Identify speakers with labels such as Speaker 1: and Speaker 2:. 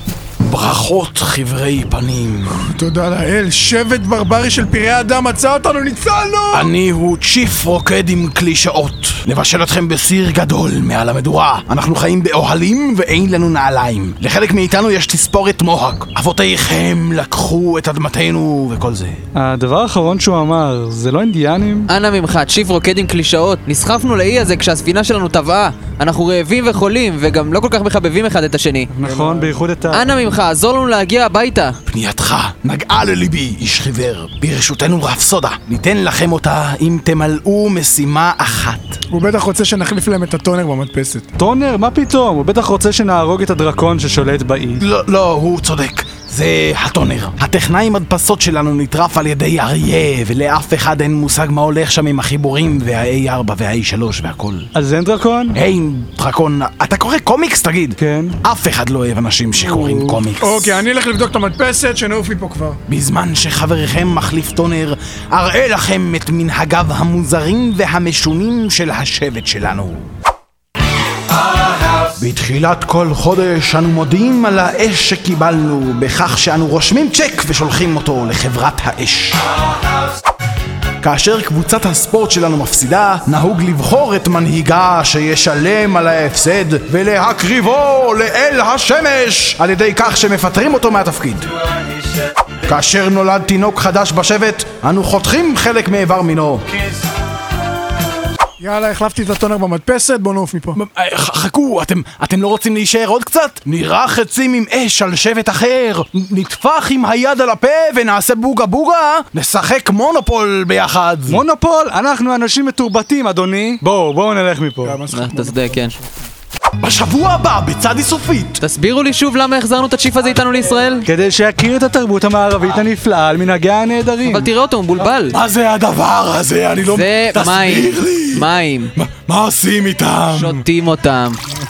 Speaker 1: ברכות חברי פנים
Speaker 2: תודה לאל, שבט ברברי של פראי אדם מצא אותנו, ניצלנו!
Speaker 1: אני הוא צ'יף רוקד עם קלישאות נבשל אתכם בסיר גדול מעל המדורה אנחנו חיים באוהלים ואין לנו נעליים לחלק מאיתנו יש תספורת מוהק אבותיכם לקחו את אדמתנו וכל זה
Speaker 3: הדבר האחרון שהוא אמר, זה לא אינדיאנים?
Speaker 4: אנא ממך, צ'יף רוקד עם קלישאות. נסחפנו לאי הזה כשהספינה שלנו טבעה. אנחנו רעבים וחולים, וגם לא כל כך מחבבים אחד את השני.
Speaker 3: נכון, בייחוד את ה...
Speaker 4: אנא ממך, עזור לנו להגיע הביתה.
Speaker 1: פנייתך נגעה לליבי, איש חיוור. ברשותנו רפסודה, ניתן לכם אותה אם תמלאו משימה אחת.
Speaker 2: הוא בטח רוצה שנחליף להם את הטונר במדפסת.
Speaker 3: טונר, מה פתאום? הוא בטח רוצה שנהרוג את הדרקון ששולט באי.
Speaker 1: לא, לא, הוא צודק. זה הטונר. הטכנאי מדפסות שלנו נטרף על ידי אריה, ולאף אחד אין מושג מה הולך שם עם החיבורים וה-A4 וה-A3 והכל.
Speaker 3: אז אין דרקון?
Speaker 1: היי, דרקון, אתה קורא קומיקס תגיד?
Speaker 3: כן.
Speaker 1: אף אחד לא אוהב אנשים שקוראים קומיקס.
Speaker 2: אוקיי, אני אלך לבדוק את המדפסת, שנעוף מפה כבר.
Speaker 1: בזמן שחברכם מחליף טונר, אראה לכם את מנהגיו המוזרים והמשונים של השבט שלנו. בתחילת כל חודש אנו מודיעים על האש שקיבלנו בכך שאנו רושמים צ'ק ושולחים אותו לחברת האש. כאשר קבוצת הספורט שלנו מפסידה, נהוג לבחור את מנהיגה שישלם על ההפסד ולהקריבו לאל השמש על ידי כך שמפטרים אותו מהתפקיד. כאשר נולד תינוק חדש בשבט, אנו חותכים חלק מאיבר מינו.
Speaker 2: יאללה, החלפתי את הטונר במדפסת, בוא נעוף מפה.
Speaker 1: אה, ח- חכו, אתם, אתם לא רוצים להישאר עוד קצת? נירה חצים עם אש על שבט אחר, נ- נטפח עם היד על הפה ונעשה בוגה בוגה, נשחק מונופול ביחד.
Speaker 3: מונופול, אנחנו אנשים מתורבתים, אדוני. בואו, בואו נלך מפה.
Speaker 4: אה, אתה צודק, כן.
Speaker 1: בשבוע הבא, בצד איסופית.
Speaker 4: תסבירו לי שוב למה החזרנו את הצ'יפ הזה איתנו לישראל?
Speaker 1: כן.
Speaker 3: כדי שיכיר את התרבות המערבית הנפלאה על מנהגיה הנהדרים.
Speaker 4: אבל תראה אותו, הוא מבולבל.
Speaker 1: מה זה הדבר הזה? אני לא...
Speaker 4: זה מים,
Speaker 1: אה, תסביר לי.
Speaker 4: מים,
Speaker 1: מה- מה עושים איתם?
Speaker 4: שותים אותם.